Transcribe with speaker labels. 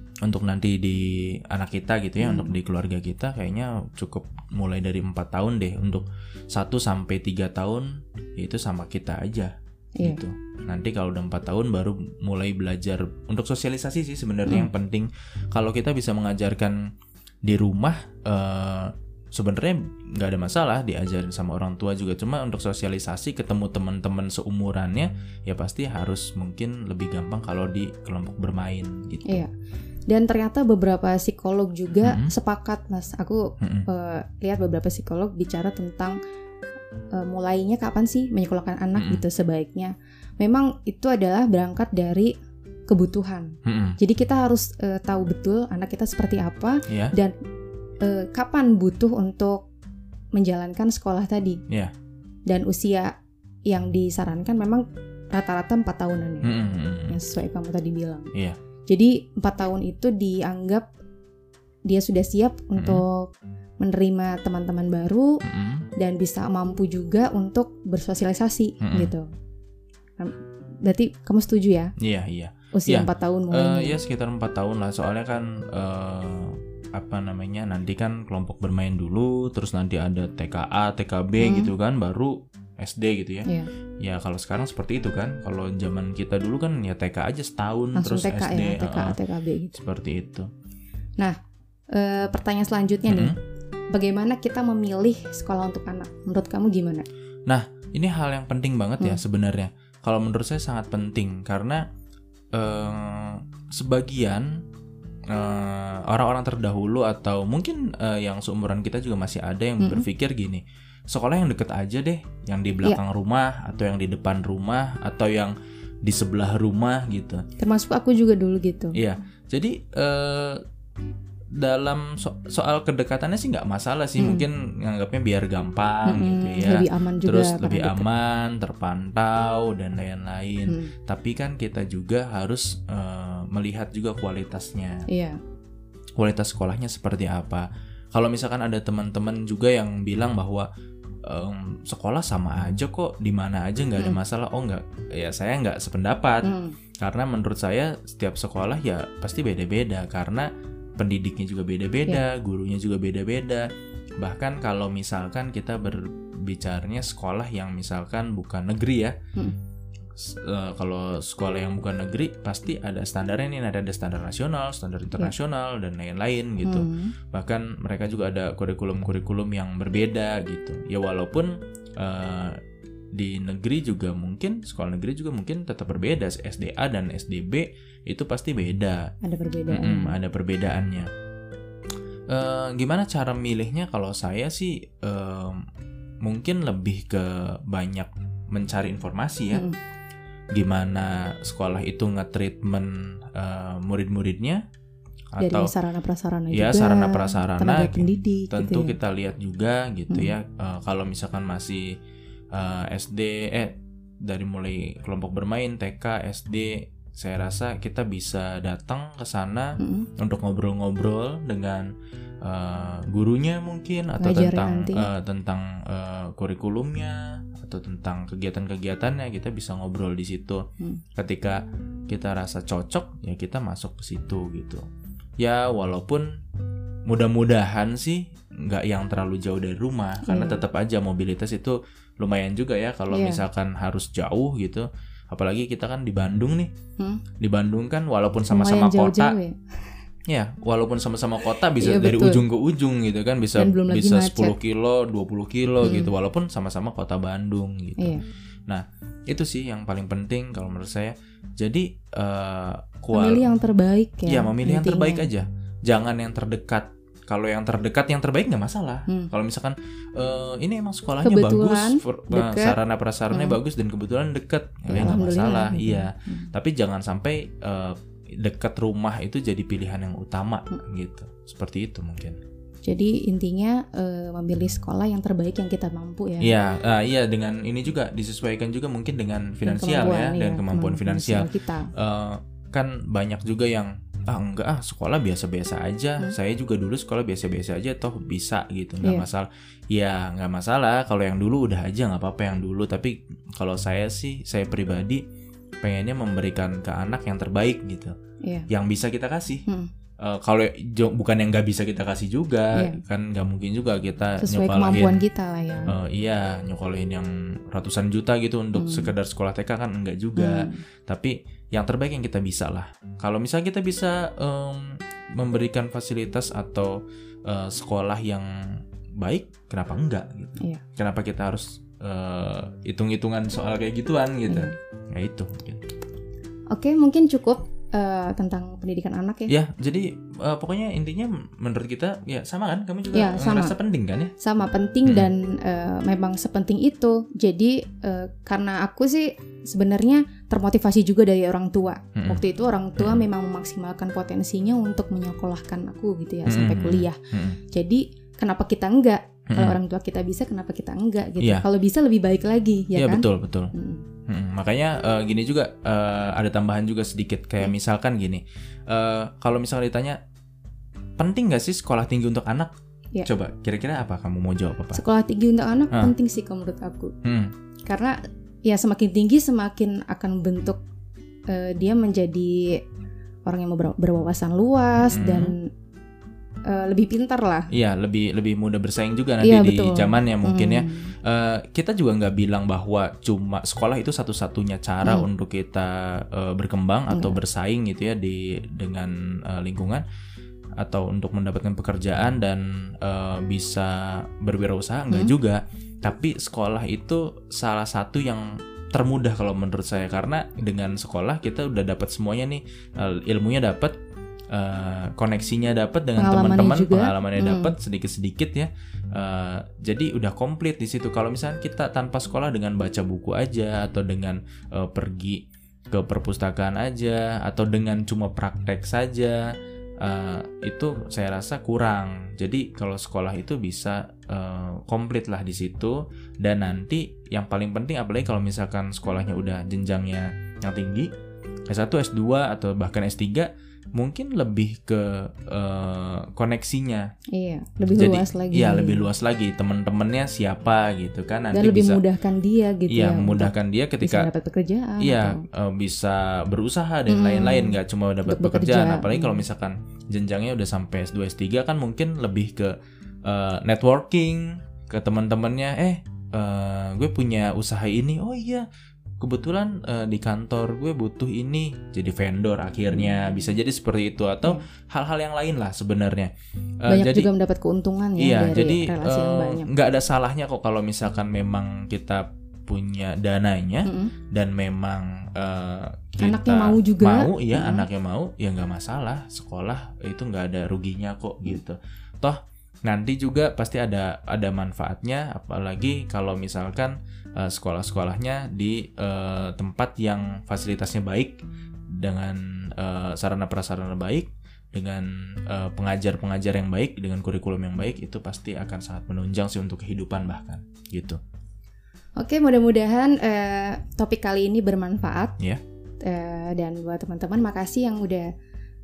Speaker 1: untuk nanti di anak kita gitu ya,
Speaker 2: Hmm.
Speaker 1: untuk di keluarga kita kayaknya cukup mulai dari empat tahun deh untuk 1 sampai 3 tahun itu sama kita aja
Speaker 2: Iya.
Speaker 1: gitu. Nanti kalau udah empat tahun baru mulai belajar untuk sosialisasi sih sebenarnya
Speaker 2: Hmm.
Speaker 1: yang penting. Kalau kita bisa mengajarkan di rumah eh, sebenarnya nggak ada masalah diajarin sama orang tua juga cuma untuk sosialisasi ketemu teman-teman seumurannya ya pasti harus mungkin lebih gampang kalau di kelompok bermain gitu.
Speaker 2: Iya. dan ternyata beberapa psikolog juga
Speaker 1: Mm-mm.
Speaker 2: sepakat mas aku
Speaker 1: Mm-mm.
Speaker 2: eh, lihat beberapa psikolog bicara tentang eh, mulainya kapan sih menyekolahkan anak
Speaker 1: Mm-mm.
Speaker 2: gitu sebaiknya memang itu adalah berangkat dari kebutuhan
Speaker 1: Mm-mm.
Speaker 2: Jadi kita harus eh, tahu betul anak kita seperti apa
Speaker 1: Iya.
Speaker 2: dan eh, kapan butuh untuk menjalankan sekolah tadi.
Speaker 1: Iya.
Speaker 2: Dan usia yang disarankan memang rata-rata 4 tahunan ya,
Speaker 1: Mm-mm, mm-mm.
Speaker 2: yang sesuai kamu tadi bilang.
Speaker 1: Iya.
Speaker 2: Jadi 4 tahun itu dianggap dia sudah siap untuk menerima teman-teman baru
Speaker 1: Mm-mm.
Speaker 2: dan bisa mampu juga untuk bersosialisasi
Speaker 1: Mm-mm.
Speaker 2: gitu. Berarti kamu setuju ya
Speaker 1: Iya, iya.
Speaker 2: Usia
Speaker 1: Iya.
Speaker 2: 4 tahun
Speaker 1: Eh,
Speaker 2: mulainya?
Speaker 1: ya sekitar empat tahun lah soalnya kan eh, apa namanya nanti kan kelompok bermain dulu terus nanti ada TKA TKB
Speaker 2: Hmm.
Speaker 1: gitu kan baru SD gitu ya
Speaker 2: Iya.
Speaker 1: ya kalau sekarang seperti itu kan kalau zaman kita dulu kan ya TK aja setahun
Speaker 2: Langsung
Speaker 1: terus
Speaker 2: TK
Speaker 1: SD
Speaker 2: ya, TK,
Speaker 1: eh,
Speaker 2: TKB gitu.
Speaker 1: seperti itu
Speaker 2: Eh, pertanyaan selanjutnya nih,
Speaker 1: Mm-mm.
Speaker 2: bagaimana kita memilih sekolah untuk anak? Menurut kamu gimana?
Speaker 1: ini hal yang penting banget ya
Speaker 2: Hmm.
Speaker 1: sebenarnya kalau menurut saya sangat penting karena eh, sebagian eh, orang-orang terdahulu atau mungkin eh, yang seumuran kita juga masih ada yang
Speaker 2: Mm-mm.
Speaker 1: berpikir gini sekolah yang deket aja deh yang di belakang rumah atau yang di depan rumah atau yang di sebelah rumah gitu
Speaker 2: Termasuk aku juga dulu gitu.
Speaker 1: Iya, jadi eh, dalam so- soal kedekatannya sih nggak masalah sih.
Speaker 2: Hmm.
Speaker 1: mungkin nganggapnya biar gampang
Speaker 2: Mm-mm,
Speaker 1: gitu ya.
Speaker 2: Lebih aman juga
Speaker 1: terus lebih
Speaker 2: deket.
Speaker 1: aman terpantau dan lain-lain.
Speaker 2: Hmm,
Speaker 1: tapi kan kita juga harus eh, melihat juga kualitasnya.
Speaker 2: Iya.
Speaker 1: Kualitas sekolahnya seperti apa. Kalau misalkan ada teman-teman juga yang bilang bahwa em, sekolah sama aja kok di mana aja nggak ada
Speaker 2: Hmm.
Speaker 1: masalah. Oh nggak. Ya saya nggak sependapat.
Speaker 2: Hmm,
Speaker 1: karena menurut saya setiap sekolah ya pasti beda-beda. Karena pendidiknya juga beda-beda, gurunya juga beda-beda. Bahkan kalau misalkan kita berbicaranya sekolah yang misalkan bukan negeri ya.
Speaker 2: Hmm.
Speaker 1: Eh, kalau sekolah yang bukan negeri pasti ada standarnya nih, ada ada standar nasional, standar internasional dan lain-lain gitu.
Speaker 2: hmm,
Speaker 1: Bahkan mereka juga ada kurikulum-kurikulum yang berbeda gitu. Ya walaupun eh, di negeri juga mungkin sekolah negeri juga mungkin tetap berbeda. SDA dan SDB itu pasti beda.
Speaker 2: ada perbedaan
Speaker 1: Mm-mm, ada perbedaannya. Eh, gimana cara milihnya? Kalau saya sih em, mungkin lebih ke banyak mencari informasi ya.
Speaker 2: Hmm,
Speaker 1: Gimana sekolah itu nge-treatment eh, murid-muridnya
Speaker 2: dari
Speaker 1: atau
Speaker 2: sarana prasarana
Speaker 1: ya
Speaker 2: juga
Speaker 1: sarana prasarana
Speaker 2: tenaga
Speaker 1: gitu.
Speaker 2: pendidik
Speaker 1: tentu
Speaker 2: gitu ya.
Speaker 1: kita lihat juga gitu
Speaker 2: Hmm.
Speaker 1: ya Eh, kalau misalkan masih eh, SD eh dari mulai kelompok bermain TK SD saya rasa kita bisa datang ke sana
Speaker 2: Mm-mm.
Speaker 1: untuk ngobrol-ngobrol dengan eh, gurunya mungkin atau
Speaker 2: Ngajarnya
Speaker 1: tentang
Speaker 2: nanti.
Speaker 1: eh, tentang eh, kurikulumnya atau tentang kegiatan-kegiatannya kita bisa ngobrol di situ
Speaker 2: Hmm.
Speaker 1: ketika kita rasa cocok ya kita masuk ke situ gitu ya walaupun mudah-mudahan sih nggak yang terlalu jauh dari rumah karena
Speaker 2: Iya.
Speaker 1: tetap aja mobilitas itu lumayan juga ya kalau
Speaker 2: Iya.
Speaker 1: misalkan harus jauh gitu apalagi kita kan di Bandung nih
Speaker 2: Hmm.
Speaker 1: di Bandung kan walaupun sama-sama kota
Speaker 2: jauh-jauh ya.
Speaker 1: ya walaupun sama-sama kota bisa
Speaker 2: Iya,
Speaker 1: dari
Speaker 2: betul.
Speaker 1: ujung ke ujung gitu kan bisa bisa
Speaker 2: macet.
Speaker 1: 10 kilo 20 kilo
Speaker 2: Hmm.
Speaker 1: gitu walaupun sama-sama kota Bandung gitu
Speaker 2: Iya.
Speaker 1: itu sih yang paling penting kalau menurut saya jadi eh kual
Speaker 2: Memilih yang terbaik ya.
Speaker 1: ya memilih yang terbaik aja jangan yang terdekat kalau yang terdekat yang terbaik nggak masalah
Speaker 2: Hmm.
Speaker 1: kalau misalkan eh, ini emang sekolahnya
Speaker 2: Kebetulan,
Speaker 1: bagus per-
Speaker 2: deket.
Speaker 1: sarana prasaranya
Speaker 2: Hmm.
Speaker 1: bagus dan kebetulan deket ya
Speaker 2: Ya,
Speaker 1: nggak masalah
Speaker 2: gitu.
Speaker 1: iya
Speaker 2: Hmm.
Speaker 1: tapi jangan sampai eh, dekat rumah itu jadi pilihan yang utama
Speaker 2: Hmm.
Speaker 1: gitu seperti itu mungkin
Speaker 2: Jadi intinya eh, memilih sekolah yang terbaik yang kita mampu ya.
Speaker 1: iya ah, iya dengan ini juga disesuaikan juga mungkin dengan
Speaker 2: Dan
Speaker 1: finansial ya
Speaker 2: kemampuan,
Speaker 1: dan
Speaker 2: iya,
Speaker 1: kemampuan finansial
Speaker 2: kita.
Speaker 1: Eh, kan banyak juga yang ah enggak ah sekolah biasa-biasa aja
Speaker 2: Hmm.
Speaker 1: saya juga dulu sekolah biasa-biasa aja toh bisa gitu nggak
Speaker 2: Iya.
Speaker 1: masalah ya nggak masalah kalau yang dulu udah aja nggak apa-apa yang dulu tapi kalau saya sih saya pribadi pengennya memberikan ke anak yang terbaik gitu
Speaker 2: Iya.
Speaker 1: yang bisa kita kasih
Speaker 2: Hmm.
Speaker 1: Eh, kalau bukan yang nggak bisa kita kasih juga
Speaker 2: Iya.
Speaker 1: kan nggak mungkin juga kita
Speaker 2: Sesuai
Speaker 1: nyokolahin
Speaker 2: kemampuan kita lah ya.
Speaker 1: eh, iya nyokolahin yang ratusan juta gitu untuk
Speaker 2: Hmm.
Speaker 1: sekedar sekolah TK kan enggak juga
Speaker 2: Hmm.
Speaker 1: tapi yang terbaik yang kita bisa lah. Kalau misalnya kita bisa em, memberikan fasilitas atau eh, sekolah yang baik, kenapa enggak gitu?
Speaker 2: Iya.
Speaker 1: Kenapa kita harus hitung-hitungan soal kayak gituan gitu?
Speaker 2: Iya.
Speaker 1: Ya itu mungkin.
Speaker 2: Oke, mungkin cukup eh, tentang pendidikan anak ya.
Speaker 1: Ya, jadi eh, pokoknya intinya menurut kita ya sama kan? Kamu juga
Speaker 2: Ya, sama.
Speaker 1: ngerasa penting kan ya?
Speaker 2: Sama penting
Speaker 1: Hmm.
Speaker 2: dan eh, memang sepenting itu. Jadi eh, karena aku sih sebenarnya termotivasi juga dari orang tua.
Speaker 1: Mm-mm.
Speaker 2: Waktu itu orang tua
Speaker 1: Mm-mm.
Speaker 2: memang memaksimalkan potensinya untuk menyekolahkan aku gitu ya
Speaker 1: Mm-mm.
Speaker 2: sampai kuliah.
Speaker 1: Mm-mm.
Speaker 2: Jadi kenapa kita enggak? Kalau
Speaker 1: Mm-mm.
Speaker 2: orang tua kita bisa, kenapa kita enggak gitu?
Speaker 1: Iya.
Speaker 2: Kalau bisa lebih baik lagi, ya
Speaker 1: Iya
Speaker 2: kan?
Speaker 1: betul betul.
Speaker 2: Mm.
Speaker 1: Mm, makanya eh, gini juga eh, ada tambahan juga sedikit kayak
Speaker 2: Hmm.
Speaker 1: misalkan gini, eh, kalau misalnya ditanya penting nggak sih sekolah tinggi untuk anak?
Speaker 2: Ya.
Speaker 1: Coba kira-kira apa kamu mau jawab apa?
Speaker 2: Sekolah tinggi untuk anak
Speaker 1: Ah.
Speaker 2: penting sih kalau menurut aku.
Speaker 1: Hmm,
Speaker 2: Karena ya semakin tinggi semakin akan bentuk eh, dia menjadi orang yang ber- berwawasan luas
Speaker 1: Hmm.
Speaker 2: dan eh, lebih pintar lah.
Speaker 1: iya lebih lebih mudah bersaing juga nanti
Speaker 2: Iya,
Speaker 1: di
Speaker 2: betul.
Speaker 1: zamannya mungkin ya.
Speaker 2: Hmm.
Speaker 1: Eh, kita juga nggak bilang bahwa cuma sekolah itu satu-satunya cara
Speaker 2: Hmm.
Speaker 1: untuk kita eh, berkembang atau
Speaker 2: Enggak.
Speaker 1: bersaing gitu ya di dengan eh, lingkungan atau untuk mendapatkan pekerjaan dan eh, bisa berwirausaha enggak
Speaker 2: Hmm.
Speaker 1: juga. Tapi sekolah itu salah satu yang termudah kalau menurut saya karena dengan sekolah kita udah dapat semuanya nih ilmunya dapat eh, koneksinya dapat dengan teman-teman pengalamannya
Speaker 2: Hmm.
Speaker 1: dapat sedikit-sedikit ya Eh, jadi udah komplit di situ. Kalau misalnya kita tanpa sekolah dengan baca buku aja atau dengan eh, pergi ke perpustakaan aja atau dengan cuma praktek saja uh, itu saya rasa kurang. Jadi kalau sekolah itu bisa uh, komplit lah di situ dan nanti yang paling penting apalagi kalau misalkan sekolahnya udah jenjangnya yang tinggi S1, S2 atau bahkan S3 mungkin lebih ke uh, koneksinya.
Speaker 2: Iya, lebih
Speaker 1: Jadi,
Speaker 2: luas lagi.
Speaker 1: Iya, lebih luas lagi teman-temannya siapa gitu kan nanti
Speaker 2: Dan lebih
Speaker 1: bisa
Speaker 2: memudahkan dia gitu
Speaker 1: Iya,
Speaker 2: ya.
Speaker 1: memudahkan dia
Speaker 2: bisa
Speaker 1: ketika
Speaker 2: dapat pekerjaan.
Speaker 1: Iya,
Speaker 2: atau-
Speaker 1: eh, bisa berusaha dan
Speaker 2: Hmm.
Speaker 1: lain-lain nggak cuma dapat pekerjaan.
Speaker 2: bekerja.
Speaker 1: Apalagi kalau
Speaker 2: Hmm.
Speaker 1: misalkan jenjangnya udah sampai S2 S3 kan mungkin lebih ke eh, networking ke teman-temannya eh eh, gue punya usaha ini. Oh iya, kebetulan eh, di kantor gue butuh ini jadi vendor akhirnya bisa jadi seperti itu atau hal-hal yang lain lah sebenarnya. Eh,
Speaker 2: banyak
Speaker 1: jadi
Speaker 2: juga mendapat keuntungan ya
Speaker 1: Iya,
Speaker 2: dari
Speaker 1: jadi
Speaker 2: relasi yang
Speaker 1: eh,
Speaker 2: banyak.
Speaker 1: nggak ada salahnya kok kalau misalkan memang kita punya dananya
Speaker 2: Mm-mm.
Speaker 1: dan memang eh, kita
Speaker 2: Anaknya mau juga.
Speaker 1: mau iya
Speaker 2: Mm.
Speaker 1: anaknya mau ya nggak masalah sekolah itu nggak ada ruginya kok gitu toh nanti juga pasti ada ada manfaatnya apalagi kalau misalkan eh, sekolah-sekolahnya di eh, tempat yang fasilitasnya baik dengan eh, sarana prasarana baik dengan eh, pengajar-pengajar yang baik dengan kurikulum yang baik itu pasti akan sangat menunjang sih untuk kehidupan bahkan gitu
Speaker 2: Oke, mudah-mudahan eh, topik kali ini bermanfaat.
Speaker 1: Iya.
Speaker 2: Eh, dan buat teman-teman makasih yang udah